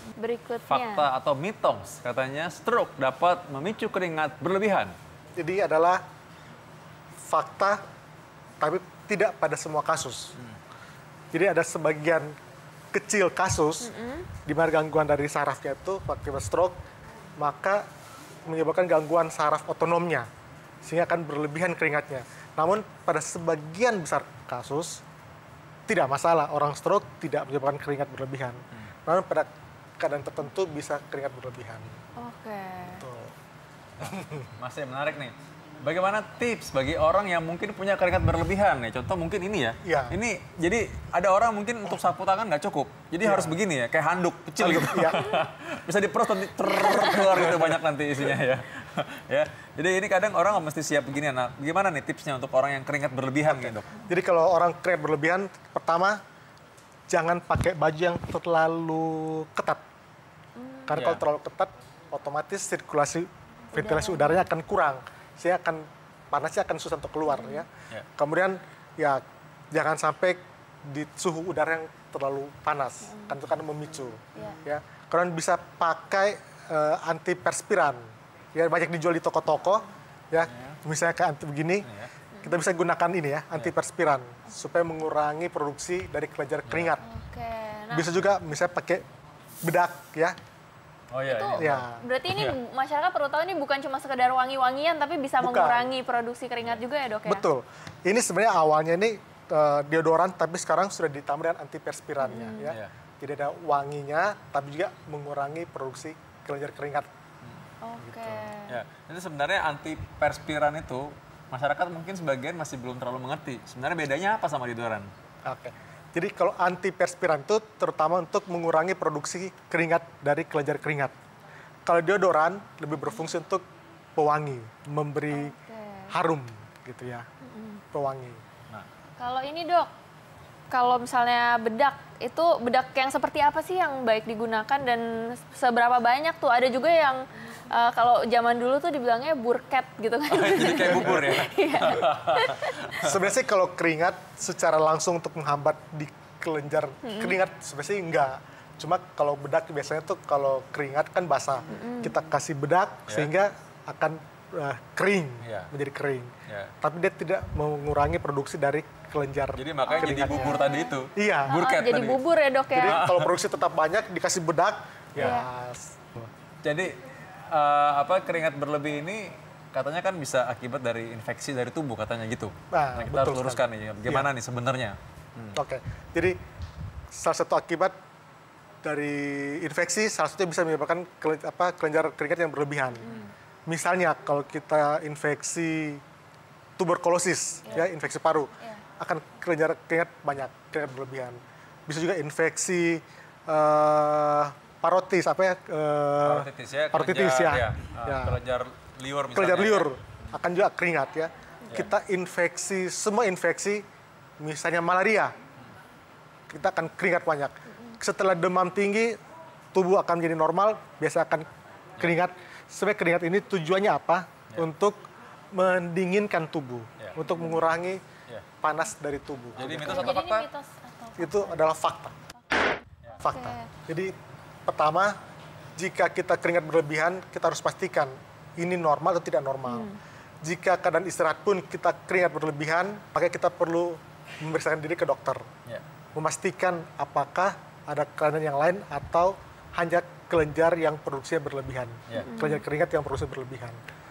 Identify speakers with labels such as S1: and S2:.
S1: Berikutnya.
S2: Fakta atau mitos katanya stroke dapat memicu keringat berlebihan.
S3: Jadi adalah fakta tapi tidak pada semua kasus. Jadi ada sebagian kecil kasus di mana gangguan dari sarafnya itu akibat stroke maka menyebabkan gangguan saraf otonomnya sehingga akan berlebihan keringatnya. Namun pada sebagian besar kasus tidak masalah orang stroke tidak menyebabkan keringat berlebihan. Namun pada keadaan tertentu bisa keringat berlebihan.
S1: Oke.
S3: Tuh.
S2: Masih menarik nih. Bagaimana tips bagi orang yang mungkin punya keringat berlebihan nih? Contoh mungkin ini ya.
S3: Iya.
S2: Ini jadi ada orang mungkin untuk sapu tangan nggak cukup. Jadi harus begini ya, kayak handuk kecil gitu.
S3: iya.
S2: Bisa diperus nanti keluar gitu banyak nanti isinya ya. ya. Jadi ini kadang orang nggak mesti siap begini. Nah, gimana nih tipsnya untuk orang yang keringat berlebihan gitu, Dok?
S3: Jadi kalau orang keringat berlebihan, pertama jangan pakai baju yang terlalu ketat. Karena
S2: Ya.
S3: kalau terlalu ketat, otomatis sirkulasi ventilasi udaranya akan kurang. Sehingga akan panasnya akan susah untuk keluar ya.
S2: Ya.
S3: Kemudian ya jangan sampai di suhu udara yang terlalu panas, kan itu kan memicu. Ya. Kalian bisa pakai eh, antiperspiran. Ya banyak dijual di toko-toko ya. Misalnya kayak anti begini,
S2: Ya.
S3: kita bisa gunakan ini ya, antiperspiran supaya mengurangi produksi dari kelenjar keringat.
S1: Oke. Nah,
S3: Bisa juga misalnya pakai bedak ya.
S2: Oh iya.
S1: itu
S2: ini.
S3: Ya.
S1: berarti ini
S2: Iya.
S1: masyarakat perlu tahu ini bukan cuma sekedar wangi-wangian tapi bisa
S3: Bukan.
S1: mengurangi produksi keringat juga ya dok ya?
S3: Betul. Ini sebenarnya awalnya ini eh, deodoran tapi sekarang sudah ditambah dengan antiperspirannya ya.
S2: Iya.
S3: Jadi ada wanginya tapi juga mengurangi produksi kelenjar keringat.
S1: Oke.
S2: Ya, itu sebenarnya antiperspiran itu masyarakat mungkin sebagian masih belum terlalu mengerti. Sebenarnya bedanya apa sama deodoran?
S3: Oke. Jadi kalau antiperspiran itu terutama untuk mengurangi produksi keringat dari kelenjar keringat. Kalau deodoran lebih berfungsi untuk pewangi, memberi
S1: Oke.
S3: harum gitu ya. Pewangi.
S2: Nah,
S1: Kalau ini dok, kalau misalnya bedak, itu bedak yang seperti apa sih yang baik digunakan dan seberapa banyak tuh? Ada juga yang Eh, kalau zaman dulu tuh dibilangnya burket gitu kan.
S2: Jadi kayak bubur ya.
S3: Sebenarnya sih kalau keringat secara langsung untuk menghambat di kelenjar keringat sebenarnya sih enggak. Cuma kalau bedak biasanya tuh kalau keringat kan basah. Kita kasih bedak
S2: Ya.
S3: sehingga akan eh, kering,
S2: Ya.
S3: menjadi kering.
S2: Ya.
S3: Tapi dia tidak mengurangi produksi dari kelenjar.
S2: Jadi makanya jadi bubur tadi itu.
S3: Iya.
S1: Oh,
S2: Burket
S1: jadi
S2: tadi.
S1: bubur ya dok
S3: Jadi
S1: ya.
S3: kalau produksi tetap banyak dikasih bedak, ya
S2: Jadi eh, apa keringat berlebih ini katanya kan bisa akibat dari infeksi dari tubuh katanya gitu.
S3: Nah,
S2: Nah, kita
S3: betul
S2: harus luruskan nih gimana nih sebenarnya.
S3: Oke, jadi salah satu akibat dari infeksi salah satunya bisa menyebabkan kele- apa, kelenjar keringat yang berlebihan. Misalnya kalau kita infeksi tuberkulosis, ya infeksi paru, akan kelenjar keringat banyak, keringat berlebihan. Bisa juga infeksi eh, parotis, apa ya? eh,
S2: Parotitis ya,
S3: parotitis
S2: kelenjar,
S3: ya.
S2: Ah,
S3: ya.
S2: kelenjar liur misalnya.
S3: kelenjar
S2: ya.
S3: liur akan juga keringat ya. Kita infeksi semua infeksi misalnya malaria. Kita akan keringat banyak. Setelah demam tinggi tubuh akan menjadi normal, biasa akan keringat. Sebenarnya keringat ini tujuannya apa? Untuk mendinginkan tubuh,
S2: Ya.
S3: untuk mengurangi
S2: Ya.
S3: panas dari tubuh.
S2: Jadi mitos atau fakta?
S1: mitos atau
S3: Itu adalah fakta. Fakta. Jadi pertama, jika kita keringat berlebihan, kita harus pastikan ini normal atau tidak normal. Jika keadaan istirahat pun kita keringat berlebihan, maka kita perlu memeriksakan diri ke dokter.
S2: Ya.
S3: Memastikan apakah ada kelainan yang lain atau hanya kelenjar yang produksinya berlebihan.
S2: Ya.
S3: Kelenjar keringat yang produksinya berlebihan.